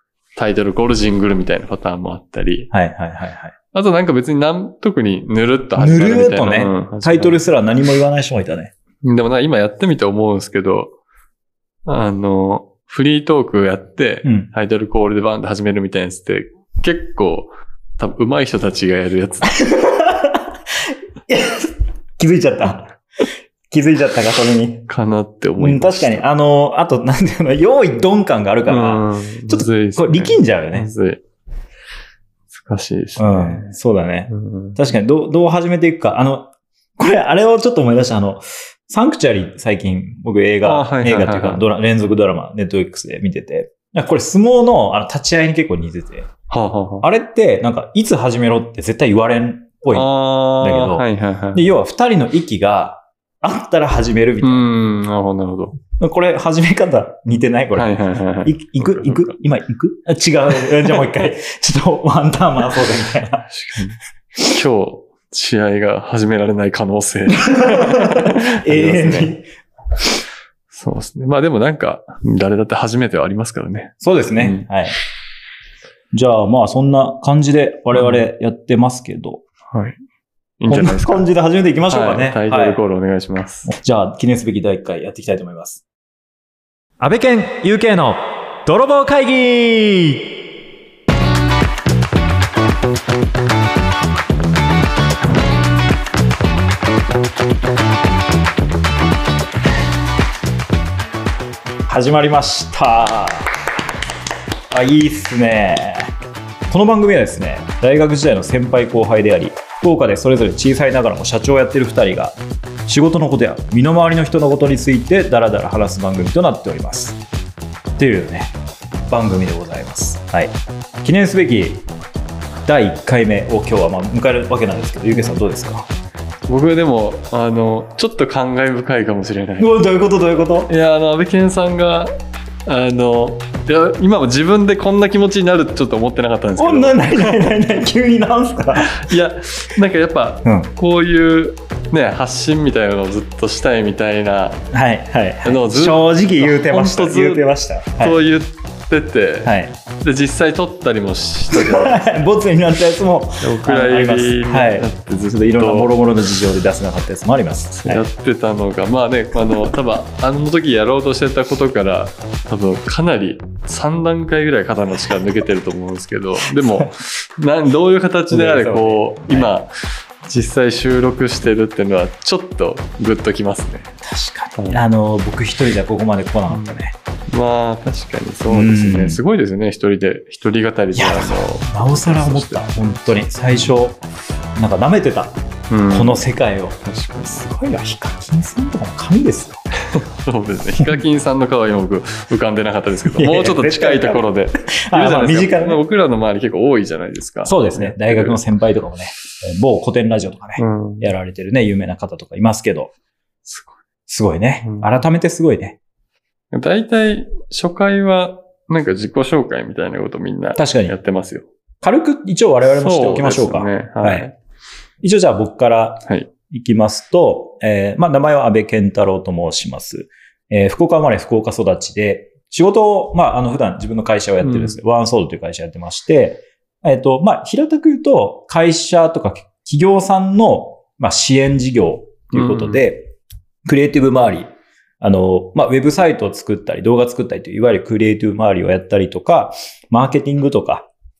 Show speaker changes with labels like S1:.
S1: タイトルコールジングルみたいなパターンもあったり、
S2: はいはいはいはい。
S1: あとなんか別になん、特にぬるっと始まるみたいな。
S2: ぬるっとね
S1: うん
S2: タイトルすら何も言わない人もいたね。
S1: でもな、今やってみて思うんですけど、あの、フリートークやって、
S2: うん。
S1: タイトルコールでバンって始めるみたいなやつって、結構、多分上手い人たちがやるやつ。
S2: 気づいちゃった。 気づいちゃったか、それに。
S1: かなって思
S2: う
S1: い
S2: ん、
S1: ま
S2: 確
S1: した。
S2: かに。あの、あと、なんていうの、用意鈍感があるから、
S1: うん
S2: ちょっと
S1: むずいです
S2: こ
S1: ね
S2: れ力んじゃうよ
S1: む
S2: ね。
S1: ずい。難しいですね。
S2: うん、そうだね。
S1: うん
S2: 確かに、どう、どう始めていくか。あの、これ、あれをちょっと思い出した。あの、サンクチュアリ、最近、僕映
S1: あ
S2: 画
S1: は、いはい
S2: 映
S1: はいはい
S2: 画っていうか、ドラ、連続ドラマ、ネットフリックスで見てて。なんかこれ、相撲の、あの、立ち合いに結構似てて。
S1: はあ、は
S2: あれって、なんか、いつ始めろって絶対言われんっぽい。
S1: あ、
S2: だけ
S1: あ
S2: ど
S1: あ、はいはいはい。
S2: で、要は、二人の息があったら始めるみ
S1: う
S2: たい
S1: ん、なるほど、なるほど。
S2: な。これ、始め方似てないこれ。
S1: はいはいはいはい。
S2: い行く行く今行くあ違う。じゃあもう一 回。ちょっとワンターン回そうぜ、みたいな。
S1: 今日、試合が始められない可能性。
S2: 永遠
S1: ありますね
S2: に。
S1: そうですね。まあでもなんか、誰だって初めてはありますからね。
S2: そうですね。はい。じゃあまあそんな感じで我々やってますけど。
S1: はい。いいんじゃないですか。
S2: こんな感じで始めていきましょうかね。
S1: はいタイトルコ
S2: は
S1: ールお願いします。
S2: いじゃあ記念すべき第1回やっていきたいと思います。安倍健 UK の泥棒会議始まりましたあいいっすねこの番組はですね大学時代の先輩後輩であり福岡でそれぞれ小さいながらも社長をやってる2人が仕事のことや身の回りの人のことについてダラダラ話す番組となっておりますっていうね番組でございますはい記念すべき第1回目を今日はまあ迎えるわけなんですけどゆうけいさんどうですか。
S1: 僕でも、あの、ちょっと感慨深いかもしれないう
S2: わどういうことどういうこと
S1: いや、あの、安倍健さんが、あの、いや、今も自分でこんな気持ちになるってちょっと思ってなかったんですけ
S2: お
S1: ど。
S2: ななになになになに 急になんすか
S1: いや、なんかやっぱ、
S2: うん
S1: こういう、ね、発信みたいなのをずっとしたいみたいな、
S2: はいはい、
S1: あのずっ
S2: 正直言うてまし
S1: ほ
S2: た
S1: んとずっ
S2: 言うてましたは
S1: そう言ってて、
S2: い、はい
S1: で、実際撮ったりもしたじゃない
S2: ボツになったやつも
S1: お蔵入りに
S2: は
S1: なっ
S2: い
S1: てずっ
S2: ちょっ
S1: と
S2: といろんなもろ
S1: や
S2: もろの事情で出せなかったやつもあります、はい
S1: ってたのが、まあね、あの、多分あの時やろうとしてたことから、多分かなり3段階ぐらい肩の力抜けてると思うんですけど、 でも、なんどういう形であれ、こう、今、実際収録してるっていうのは、ちょっとグッときますね。
S2: 確かにあの僕一人ではここまで来なかったね、
S1: まあ、確かにそうです
S2: う
S1: ね。
S2: ん
S1: すごいですよね、一人で、一人語り
S2: い
S1: で、
S2: や
S1: あ
S2: なおさら思った本当に最初なんか舐めてた、
S1: の、うん
S2: この、世界を
S1: 確かに。
S2: すごいわヒカキンさんとかも神ですよ
S1: そうですね。ヒカキンさんの顔は今僕浮かんでなかったですけど、
S2: いやいや
S1: もうちょっと近いところで。いるじゃないですか
S2: あまあ身近なね
S1: 僕らの周り結構多いじゃないですか。
S2: そうですね大学の先輩とかもねえー某古典ラジオとかね、
S1: うん。
S2: やられてるね有名な方とかいますけど
S1: すご
S2: すごいね
S1: うん
S2: 改めてすごいね
S1: い。大体、初回は、なんか自己紹介みたいなことみんな
S2: 確かに
S1: やってますよ。
S2: 軽く一応我々もしておきましょうか
S1: そうですねは
S2: はい
S1: い。
S2: 一応じゃあ僕から
S1: はい
S2: いきますと、えーまあ名前は安倍健太郎と申します。えー福岡生まれ福岡育ちで、仕事を、まああの普段自分の会社をやってるんですけど、ワンソールという会社やってまして、えっ、と、まあ平たく言うと、会社とか企業さんの、まあ、支援事業ということで、クリエイティブ周り、あの、まあウェブサイトを作ったり、動画作ったりという、いわゆるクリエイティブ周りをやったりとか、マーケティングとか、